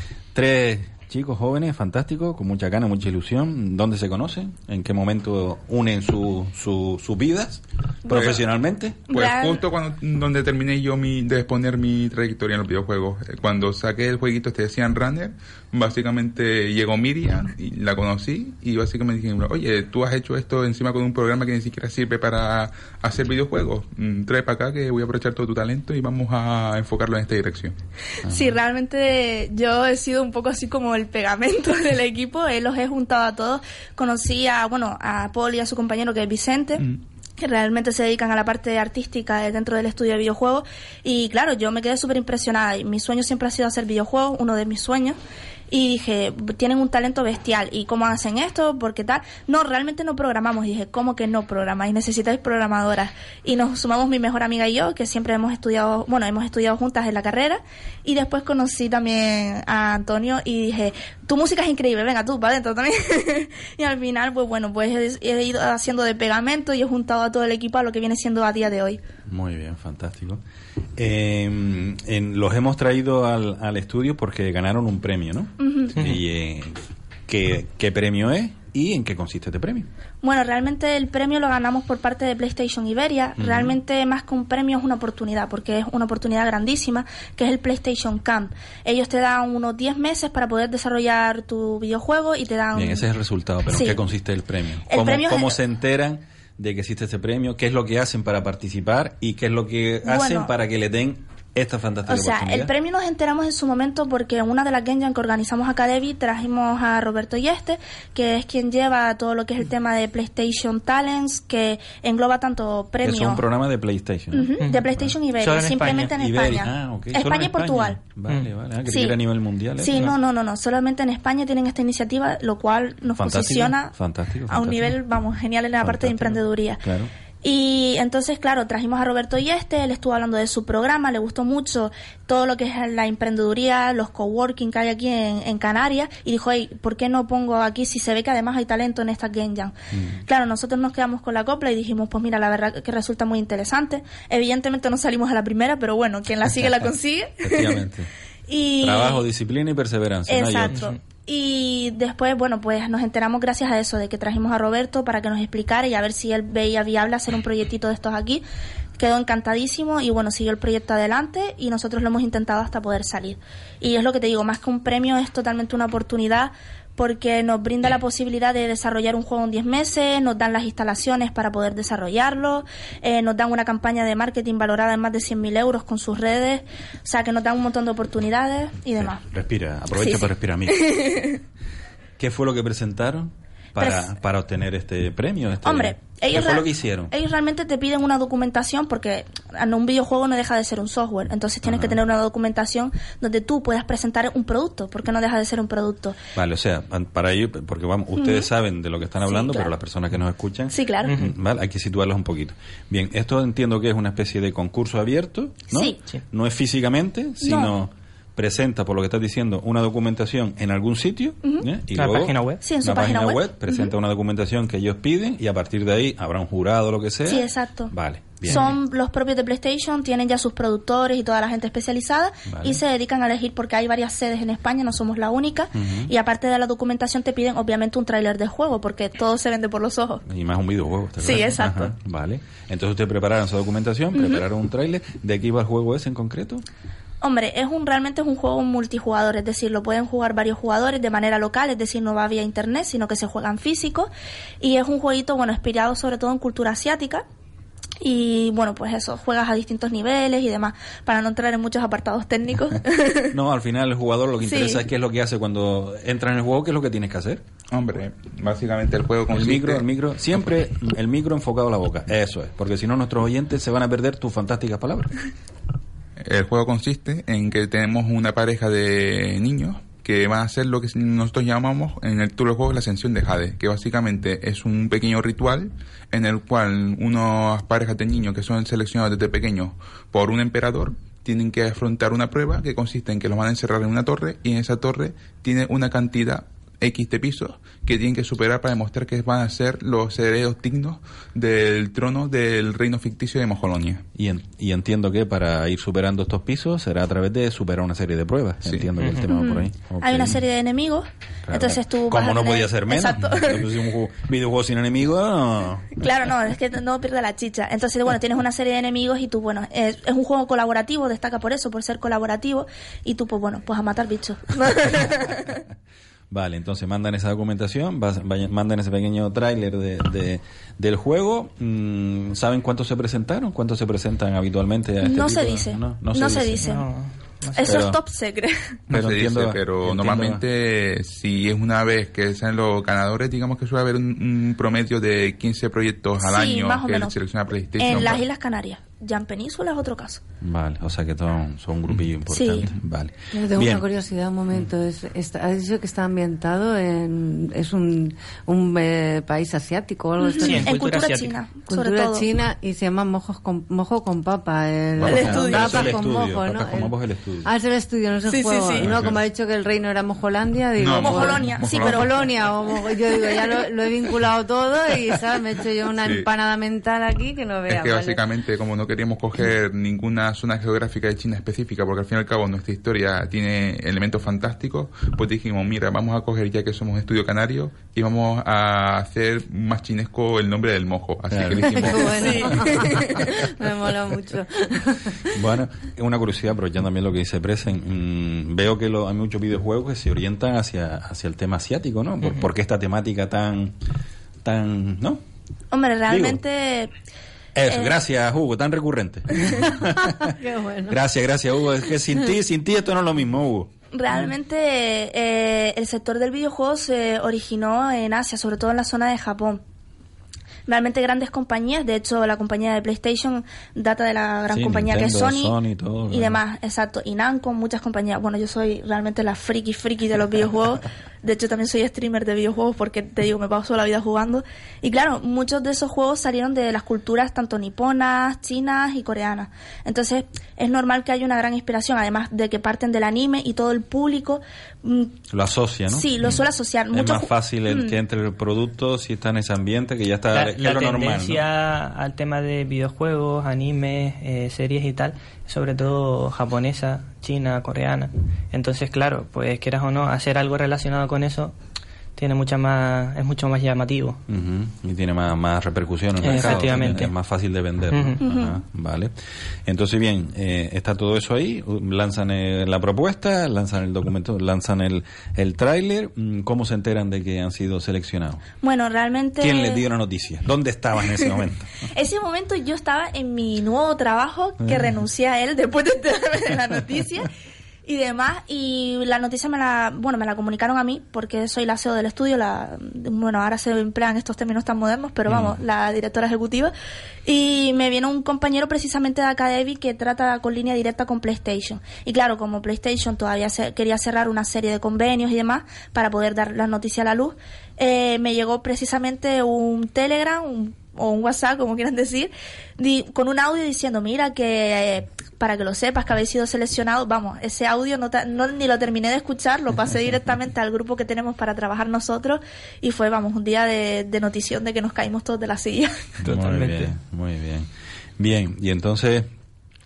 tres chicos jóvenes, fantásticos, con mucha gana, mucha ilusión. ¿Dónde se conocen? ¿En qué momento unen su, su- sus vidas? ¿Profesionalmente? Pues Real- justo cuando donde terminé yo mi, de exponer mi trayectoria en los videojuegos, eh, cuando saqué el jueguito este decían Runner, básicamente llegó Miriam y la conocí y básicamente dije, oye, tú has hecho esto encima con un programa que ni siquiera sirve para hacer videojuegos, Mm, trae para acá que voy a aprovechar todo tu talento y vamos a enfocarlo en esta dirección. Sí, realmente yo he sido un poco así como el pegamento del equipo, eh, los he juntado a todos. Conocí a, bueno, a Paul y a su compañero que es Vicente. Que realmente se dedican a la parte artística de- dentro del estudio de videojuegos y claro, yo me quedé súper impresionada y mi sueño siempre ha sido hacer videojuegos, uno de mis sueños y dije, tienen un talento bestial y cómo hacen esto, porque tal, no, realmente no programamos, dije, ¿cómo que no programáis? Necesitáis programadoras y nos sumamos mi mejor amiga y yo, que siempre hemos estudiado, bueno, hemos estudiado juntas en la carrera y después conocí también a Antonio y dije, tu música es increíble, venga tú, para adentro también. y al final, pues bueno, pues he ido haciendo de pegamento y he juntado a todo el equipo a lo que viene siendo a día de hoy. Muy bien, fantástico. Eh, en- los hemos traído al, al estudio porque ganaron un premio, ¿no? Y, eh, ¿qué, ¿Qué premio es y en qué consiste este premio? Bueno, realmente el premio lo ganamos por parte de PlayStation Iberia. Realmente más que un premio es una oportunidad, porque es una oportunidad grandísima, que es el PlayStation Camp. Ellos te dan unos 10 meses para poder desarrollar tu videojuego y te dan... Bien, ese es el resultado, pero Sí. ¿en qué consiste el premio? El ¿Cómo, premio es- cómo se enteran de que existe este premio? ¿Qué es lo que hacen para participar? ¿Y qué es lo que hacen Bueno. para que le den esta fantástica O sea, el premio nos enteramos en su momento porque en una de las Jam que organizamos acá Devi trajimos a Roberto Yeste, que es quien lleva todo lo que es el tema de PlayStation Talents, que engloba tanto Es premios un programa de PlayStation. de PlayStation Iberia, Solo en simplemente en Iberia. España. Ah, en España y Portugal. Vale, vale. Ah, que Sí. a nivel mundial. ¿eh? Sí, no, no, no, no. Solamente en España tienen esta iniciativa, lo cual nos Fantástico, posiciona fantástico, a un nivel, vamos, genial en la parte de emprendeduría. Claro. Y entonces, claro, trajimos a Roberto Yeste, él estuvo hablando de su programa, le gustó mucho todo lo que es la emprendeduría, los coworking que hay aquí en, en Canarias, y dijo, hey, ¿por qué no pongo aquí si se ve que además hay talento en esta Game Jam? Mm. Claro, nosotros nos quedamos con la copla y dijimos, pues mira, la verdad que resulta muy interesante. Evidentemente no salimos a la primera, pero bueno, quien la sigue la consigue. Efectivamente. y... Trabajo, disciplina y perseverancia. no Exacto. otro. Y después, bueno, pues nos enteramos gracias a eso, de que trajimos a Roberto para que nos explicara y a ver si él veía viable hacer un proyectito de estos aquí. Quedó encantadísimo y bueno, siguió el proyecto adelante y nosotros lo hemos intentado hasta poder salir. Y es lo que te digo, más que un premio es totalmente una oportunidad porque nos brinda la posibilidad de desarrollar un juego en 10 meses, nos dan las instalaciones para poder desarrollarlo, eh, nos dan una campaña de marketing valorada en más de 100.000 euros con sus redes, o sea que nos dan un montón de oportunidades y demás. Respira, aprovecha Sí, para sí. respirar, amigo. ¿Qué fue lo que presentaron para, Pues- para obtener este premio? este- Hombre, ¿Qué ellos, fue lo que hicieron? ellos realmente te piden una documentación porque en un videojuego no deja de ser un software, entonces tienes Ajá. que tener una documentación donde tú puedas presentar un producto, porque no deja de ser un producto. Vale, o sea, para ello, porque vamos, ustedes saben de lo que están Sí, hablando, claro. pero las personas que nos escuchan, Sí, claro. mm, vale, hay que situarlos un poquito. Bien, esto entiendo que es una especie de concurso abierto, ¿no? Sí. Sí. No es físicamente, sino presenta, por lo que estás diciendo, una documentación en algún sitio ¿eh? y La luego página web. Sí, en su una página web. presenta una documentación que ellos piden y a partir de ahí habrá un jurado o lo que sea. Sí, exacto. Vale, bien. Son los propios de PlayStation, tienen ya sus productores y toda la gente especializada Vale. y se dedican a elegir porque hay varias sedes en España, no somos la única. Y aparte de la documentación te piden obviamente un tráiler de juego porque todo se vende por los ojos. Y más un videojuego. ¿está Sí, claro? exacto. Ajá, vale. Entonces ustedes prepararon su documentación, prepararon un tráiler. ¿De qué iba el juego ese en concreto? Hombre, es un realmente es un juego multijugador, es decir, lo pueden jugar varios jugadores de manera local, es decir, no va vía internet, sino que se juegan físico y es un jueguito bueno, inspirado sobre todo en cultura asiática. Y bueno, pues eso, juegas a distintos niveles y demás, para no entrar en muchos apartados técnicos. No, al final el jugador lo que Sí. interesa es qué es lo que hace cuando entra en el juego, qué es lo que tienes que hacer. Hombre, básicamente el juego El consiste... micro, el micro, siempre el micro enfocado a la boca. Eso es, porque si no nuestros oyentes se van a perder tus fantásticas palabras. El juego consiste en que tenemos una pareja de niños que van a hacer lo que nosotros llamamos en el tour del juego la ascensión de Jade, que básicamente es un pequeño ritual en el cual unas parejas de niños que son seleccionados desde pequeños por un emperador tienen que afrontar una prueba que consiste en que los van a encerrar en una torre y en esa torre tiene una cantidad X de pisos que tienen que superar para demostrar que van a ser los herederos dignos del trono del reino ficticio de Mojolonia. Y, en- y entiendo que para ir superando estos pisos será a través de superar una serie de pruebas. Sí. Entiendo que el tema va por ahí. Hay una serie de enemigos, Claro. entonces tú... Como no tener- podía ser menos. Exacto. Entonces, un juego- videojuego sin enemigos. no. Claro, no, es que no pierde la chicha. Entonces, bueno, tienes una serie de enemigos y tú, bueno, es, es un juego colaborativo, destaca por eso, por ser colaborativo, y tú, pues bueno, pues a matar bichos. Vale, entonces mandan esa documentación, vas- vayan- mandan ese pequeño tráiler de, de- del juego. Mm, ¿Saben cuántos se presentaron? ¿Cuántos se presentan habitualmente? A este No se dice, No, no se dice. No, no. Eso Pero- es top secret. No Pero se entiendo- dice, pero entiendo- normalmente si es una vez que sean los ganadores, digamos que suele haber un, un promedio de 15 proyectos al Sí, año más o que menos. selecciona PlayStation. En las Islas Canarias. Ya en Península es otro caso. Vale, o sea que son, son un grupillo importante. Sí. Vale. Yo tengo Bien. una curiosidad, un momento. Es, está, has dicho que está ambientado en. Es un, un eh, país asiático o algo así. Sí, en cultura cultura asiática. china, sobre Cultura todo. china y se llama mojos con, mojo con papa. El, El estudio. es Papas el con estudio, mojo, ¿no? papas con mojo es el estudio. Ah, es el estudio, no es el Sí, sí, juego. sí. No, como ha dicho que el reino era Mojolandia, digo. No, Mojolonia, sí, pero Mojolonia, o Mojo- yo digo, ya lo, lo he vinculado todo y ¿sabes? me he hecho yo una Sí. empanada mental aquí que no veas. Es que ¿vale? básicamente, como no queríamos coger ninguna zona geográfica de China específica, porque al fin y al cabo nuestra historia tiene elementos fantásticos, pues dijimos, mira, vamos a coger ya que somos estudio canario y vamos a hacer más chinesco el nombre del mojo. Así Claro. que le hicimos... Qué bueno. me mola mucho. Bueno, una curiosidad, aprovechando también lo que dice Presen, mm, veo que lo- hay muchos videojuegos que se orientan hacia, hacia el tema asiático, ¿no? ¿Por, por qué esta temática tan, tan, no? Hombre, realmente... Eso, Eh. gracias Hugo, tan recurrente. Qué bueno. gracias, gracias Hugo. Es que sin ti, sin ti esto no es lo mismo, Hugo. Realmente eh, el sector del videojuego se originó en Asia, sobre todo en la zona de Japón. Realmente grandes compañías, de hecho la compañía de PlayStation data de la gran Sí, compañía que es Sony, Sony, todo, y demás, exacto, y Namco, muchas compañías. Bueno, yo soy realmente la friki friki de los videojuegos, de hecho también soy streamer de videojuegos porque te digo, me paso la vida jugando. Y claro, muchos de esos juegos salieron de las culturas tanto niponas, chinas y coreanas. Entonces es normal que haya una gran inspiración, además de que parten del anime y todo el público mm, Lo asocia, ¿no? Sí, lo suele asociar. Es Muchos más fácil el Mm. que entre el producto si está en ese ambiente que ya está la, la lo normal. ¿no? tendencia al tema de videojuegos, animes, eh, series y tal, sobre todo japonesa, china, coreana. Entonces, claro, pues quieras o no, hacer algo relacionado con eso tiene mucha más, es mucho más llamativo. Ujú, Y tiene más, más repercusión en el mercado. Efectivamente. Es más fácil de vender. Ajá, vale. Entonces, bien, eh, está todo eso ahí. Lanzan eh, la propuesta, lanzan el documento, lanzan el, el tráiler. Mm, ¿Cómo se enteran de que han sido seleccionados? Bueno, realmente... ¿Quién les dio la noticia? ¿Dónde estaban en ese momento? Ese momento yo estaba en mi nuevo trabajo, que Ah. renuncié a él después de enterarme de la noticia y demás. Y la noticia me la, bueno, me la comunicaron a mí porque soy la CEO del estudio. La, bueno, ahora se emplean estos términos tan modernos, pero vamos, la directora ejecutiva. Y me viene un compañero precisamente de Academy que trata con línea directa con PlayStation. Y claro, como PlayStation todavía se- quería cerrar una serie de convenios y demás para poder dar la noticia a la luz, eh, me llegó precisamente un Telegram, un o un WhatsApp, como quieran decir, di- con un audio diciendo, mira, que eh, para que lo sepas que habéis sido seleccionado, vamos, ese audio no, ni lo terminé de escuchar, lo pasé directamente al grupo que tenemos para trabajar nosotros y fue, vamos, un día de, de notición de que nos caímos todos de la silla. Muy Totalmente. bien, muy bien. Bien, y entonces